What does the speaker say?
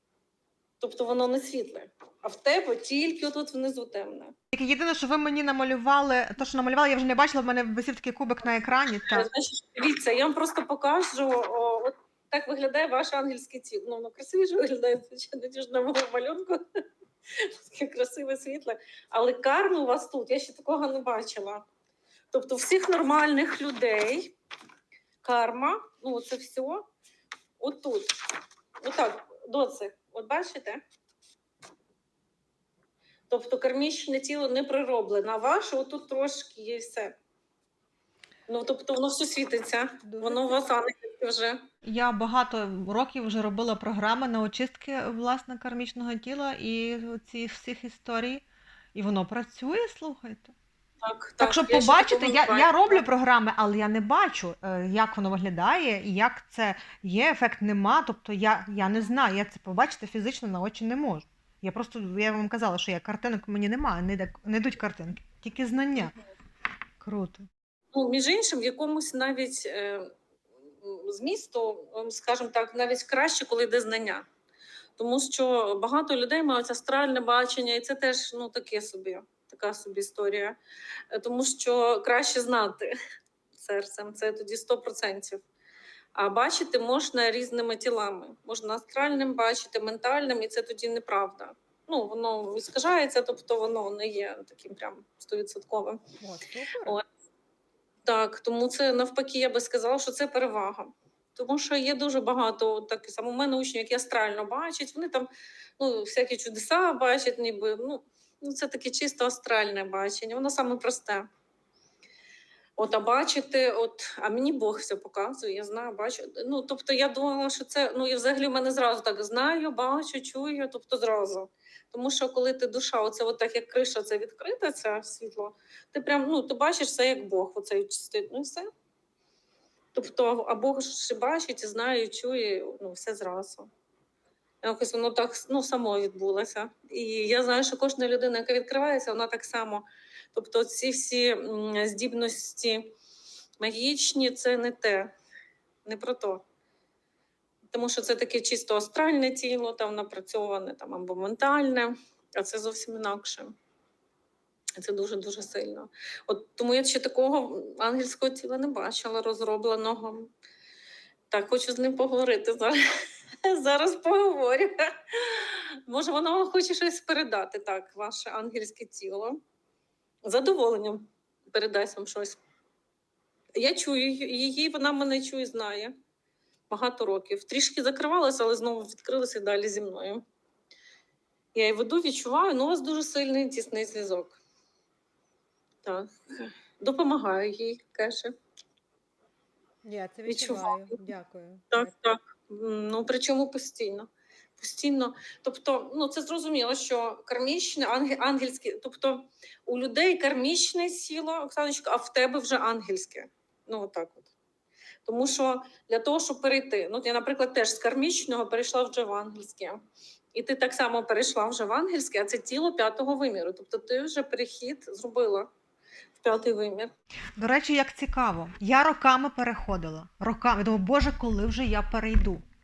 Тобто воно не світле. А в тебе тільки отут внизу темне. Тільки єдине, що ви мені намалювали, то, що намалювали, я вже не бачила, в мене висів такий кубик на екрані. Так. Значить, дивіться, я вам просто покажу. О, от так виглядає ваше ангельське тіло. Ну, воно красивіше виглядає, звичайно, ніж на моєму малюнку. Таке красиве світле. Але карми у вас тут, я ще такого не бачила. Тобто, всіх нормальних людей карма, ну це все отут. Отак, доцик. От бачите? Тобто кармічне тіло не прироблене, а ваше отут трошки є і все. Ну, тобто воно все світиться, воно у вас вже. Я багато років вже робила програми на очистки власне кармічного тіла і ці всіх історій. І воно працює, слухайте. Так, Так, щоб я побачити, я, я роблю програми, але я не бачу, е, як воно виглядає і як це є, ефект нема. Тобто я, я не знаю, я це побачити фізично на очі не можу. Я просто я вам казала, що я картинок мені немає, не, не йдуть картинки, тільки знання. Круто. Ну, між іншим, в якомусь навіть е, змісту, ем, скажімо так, навіть краще, коли йде знання. Тому що багато людей мають астральне бачення, і це теж ну, таке собі, така собі історія. Е, Тому що краще знати серцем, це тоді 100%. А бачити можна різними тілами. Можна астральним бачити, ментальним, і це тоді неправда. Ну, воно іскажається, тобто воно не є таким прям стовідсотковим. Так, тому це навпаки, я би сказала, що це перевага. Тому що є дуже багато так само у мене учнів, які астрально бачать, вони там ну, всякі чудеса бачать, ніби ну, ну це таке чисто астральне бачення, воно саме просте. От, а бачити, от, а мені Бог все показує, я знаю, бачу. Ну, тобто я думала, що це, ну, і взагалі в мене зразу так знаю, бачу, чую, тобто зразу. Тому що коли ти душа, оце от так як криша, це відкрита, це світло, ти прям, ну, ти бачиш все як Бог, оцей чистий, ну і все. Тобто, а Бог ж бачить, і знає, і чує, ну, все зразу. Якось воно так ну, само відбулося. І я знаю, що кожна людина, яка відкривається, вона так само. Тобто, ці всі здібності магічні це не те, не про то. Тому що це таке чисто астральне тіло, там напрацьоване там, або ментальне, а це зовсім інакше. Це дуже-дуже сильно. От тому я ще такого ангельського тіла не бачила розробленого. Так, хочу з ним поговорити зараз. Зараз поговорю. Може, воно хоче щось передати, так, ваше ангельське тіло. Задоволенням передасть вам щось. Я чую її, вона мене чує, знає багато років. Трішки закривалася, але знову відкрилася і далі зі мною. Я її веду, відчуваю, ну у вас дуже сильний тісний зв'язок. Так. Допомагаю їй, каже. Я це Відчуваю. відчуваю. Дякую. Так, так. Ну, причому постійно. Постійно. Тобто, ну це зрозуміло, що кармічне, ангельське, тобто у людей кармічне сіло, Оксаночка, а в тебе вже ангельське. Ну, отак от. Тому що для того, щоб перейти, ну, я, наприклад, теж з кармічного перейшла вже в ангельське. І ти так само перейшла вже в ангельське, а це тіло п'ятого виміру. Тобто ти вже перехід зробила в п'ятий вимір. До речі, як цікаво, я роками переходила. Роками. Думаю, боже, коли вже я перейду?